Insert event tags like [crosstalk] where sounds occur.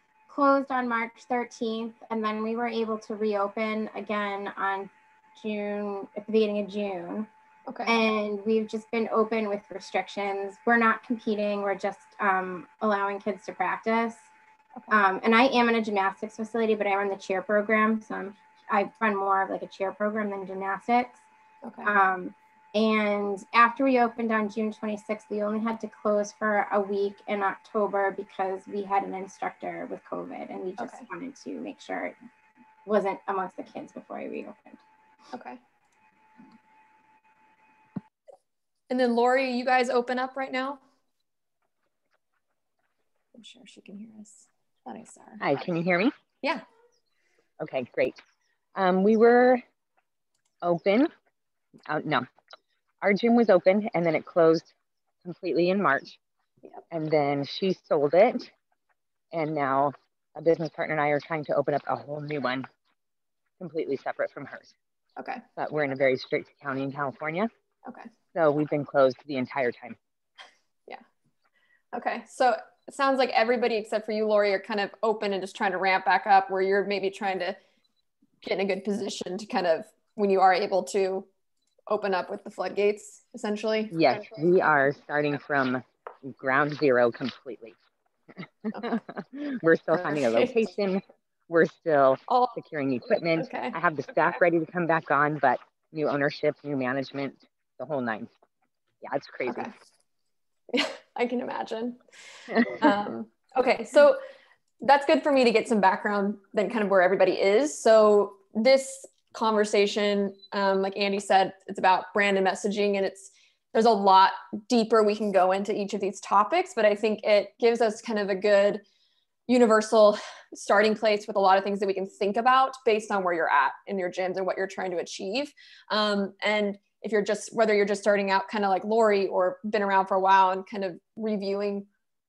closed on March 13th, and then we were able to reopen again on June at the beginning of June. Okay. And we've just been open with restrictions. We're not competing, we're just um, allowing kids to practice. Okay. Um, and I am in a gymnastics facility, but I run the cheer program. So I'm, I run more of like a cheer program than gymnastics. Okay. Um, and after we opened on June 26th, we only had to close for a week in October because we had an instructor with COVID and we just okay. wanted to make sure it wasn't amongst the kids before I reopened. Okay. And then Lori, you guys open up right now? I'm sure she can hear us. Thought I saw her. Hi, can you hear me? Yeah. Okay, great. Um, we were open. Uh, no, our gym was open and then it closed completely in March. And then she sold it. And now a business partner and I are trying to open up a whole new one completely separate from hers. Okay. But we're in a very strict county in California. Okay. So we've been closed the entire time. Yeah. Okay. So it sounds like everybody except for you, Lori, are kind of open and just trying to ramp back up where you're maybe trying to get in a good position to kind of when you are able to open up with the floodgates essentially. Yes, we are starting from ground zero completely. Okay. [laughs] We're still finding a location. We're still All, securing equipment. Okay. I have the staff ready to come back on, but new ownership, new management, the whole nine. Yeah, it's crazy. [laughs] I can imagine. [laughs] um, okay, so that's good for me to get some background then kind of where everybody is. So this conversation, um, like Andy said, it's about brand and messaging, and it's there's a lot deeper we can go into each of these topics, but I think it gives us kind of a good universal starting place with a lot of things that we can think about based on where you're at in your gyms and what you're trying to achieve. Um, and if you're just whether you're just starting out kind of like Lori or been around for a while and kind of reviewing